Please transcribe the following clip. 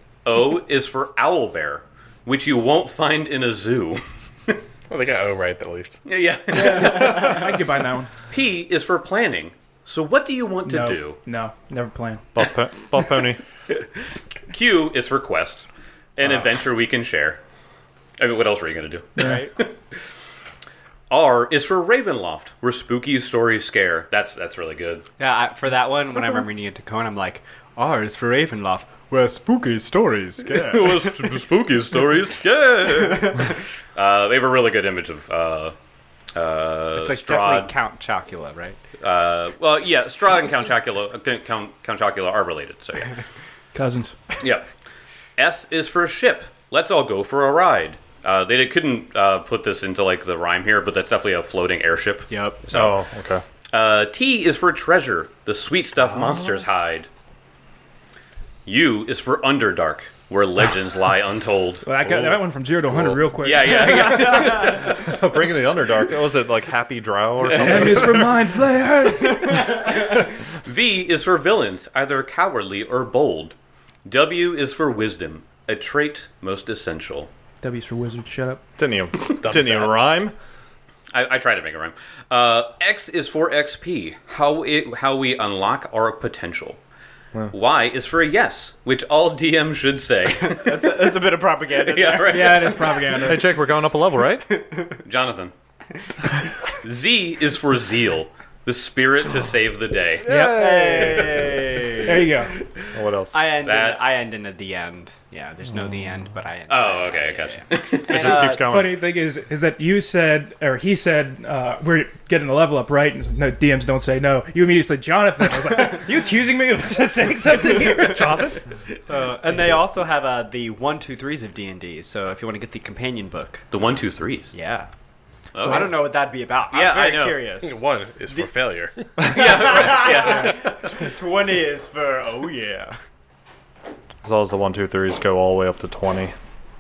O is for owlbear, which you won't find in a zoo. Well, they got O right at least. Yeah, yeah. I can get by on that one. P is for planning. So what do you want to no, do? no, never plan. Buff, po- buff pony. Q is for quest, an adventure we can share. I mean, what else were you going to do? Right. R is for Ravenloft, where spooky stories scare. That's that's really good. Yeah, I, for that one, when I remember reading it to Cohen, I'm like, R is for Ravenloft, where spooky stories get. was spooky stories. Scare. uh, they have a really good image of. Uh, uh, it's like Strahd. definitely Count Chocula, right? uh, well, yeah, Strahd and Count Chocula, uh, Count, Count Chocula are related. So yeah, Cousins. yeah. S is for ship. Let's all go for a ride. Uh, they couldn't uh, put this into like the rhyme here, but that's definitely a floating airship. Yep. Oh, okay. Uh, T is for treasure, the sweet stuff Oh. monsters hide. U is for Underdark, where legends lie untold. Well, I got that went from zero to 100 real quick. Yeah, yeah, yeah. Oh, bringing the Underdark. What was it like Happy Drow or something? And it's for mind flares. V is for villains, either cowardly or bold. W is for wisdom, a trait most essential. W's for wizard. Shut up. Didn't even, didn't even rhyme. I, I try to make it rhyme. Uh, X is for XP, how it, how we unlock our potential. Y is for yes, which all DM should say. That's a, that's a bit of propaganda. yeah, right. Yeah, it is propaganda. Hey, Jake, we're going up a level, right? Jonathan. Z is for zeal, the spirit to save the day. There you go. What else? I end. That- In, I end in a the end. Yeah, there's no the end, but I end. Oh, okay, I gotcha. it uh, just keeps going. Funny thing is, is that you said, or he said, uh, we're getting a level up, right? And he's like, no, DMs don't say no. You immediately said, Jonathan. I was like, you accusing me of saying something here? Jonathan? and they also have uh, the one, two, threes of D and D. So if you want to get the companion book, The one, two, threes. yeah. Oh. I don't know what that'd be about. Yeah, I'm very I know. curious. One is for failure. Twenty is for oh yeah. As well as the one, two, threes go all the way up to twenty.